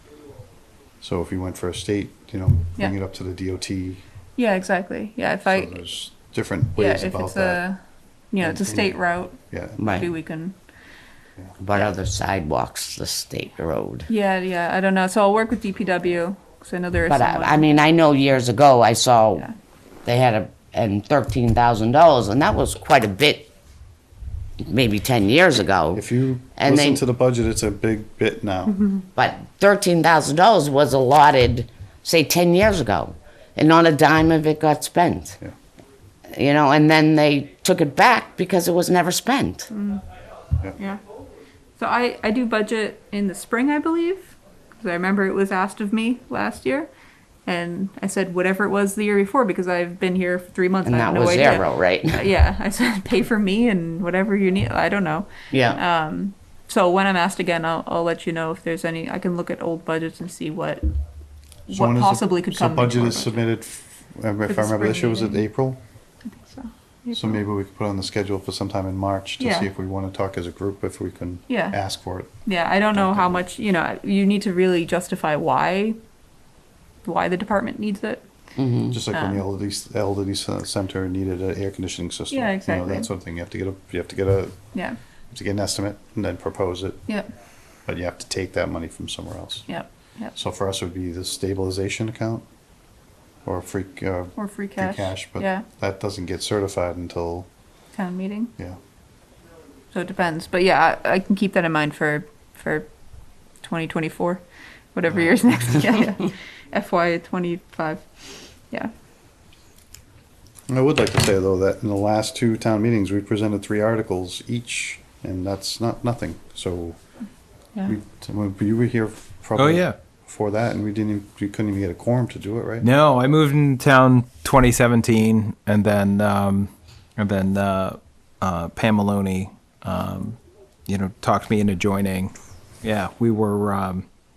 So if you went for a state, you know, bring Yeah. it up to the DOT. So Yeah, exactly. Yeah, if I, There's different yeah, ways if about it's that. a, you know, it's a And- state route, Yeah, maybe Right. we can, But other sidewalks, the state road. yeah, yeah, I don't know. So I'll work with DPW, because I know there is But uh, I, I someone. mean, I know years ago I saw Yeah. they had a and thirteen thousand dollars, and that was quite a bit. Maybe ten years ago. if you And listen they- to the budget, it's a big bit now. Mm-hmm. But thirteen thousand dollars was allotted, say, ten years ago, and not a dime of it got spent. Yeah. You know, and then they took it back because it was never spent. Yeah. So I, I do budget in the spring, I believe, because I remember it was asked of me last year. And I said whatever it was the year before, because I've been here for three months. And I have that no was idea. zero, right? Uh, Yeah, I said pay for me and whatever you need. I don't know. Yeah. Um, so when I'm asked again, I'll, I'll let you know if there's any, I can look at old budgets and see what, So when what is the- possibly could so come. budget before is submitted, f- um, if the I remember, this spring year was it meeting. April? So So, April. maybe we could put on the schedule for sometime in March to Yeah. see if we want to talk as a group, if we can Yeah. ask for it. Yeah, I don't know how much, you know, you need to really justify why, why the department needs it. Mm-hmm. Just like when the elderly, elderly c- center needed an air conditioning system. Yeah, you know, exactly. That sort of thing. You have to get a, you have to get a, Yeah, to get an estimate and then propose it, yep, but you have to take that money from somewhere else. yep, yep. So for us, it would be the stabilization account or free, c- uh, Or free free cash. cash, Yeah, but that doesn't get certified until, town meeting. yeah. So it depends, but yeah, I, I can keep that in mind for, for twenty twenty-four, whatever year's next, yeah, yeah. FY twenty-five, yeah. I would like to say though that in the last two town meetings, we presented three articles each, and that's not nothing. So Yeah. we, when you were here probably Oh, yeah. before that, and we didn't, even- we couldn't even get a quorum to do it, right? No, I moved in town 2017, and then um, and then uh, uh, Pam Maloney, um, you know, talked me into joining. Yeah, we were um,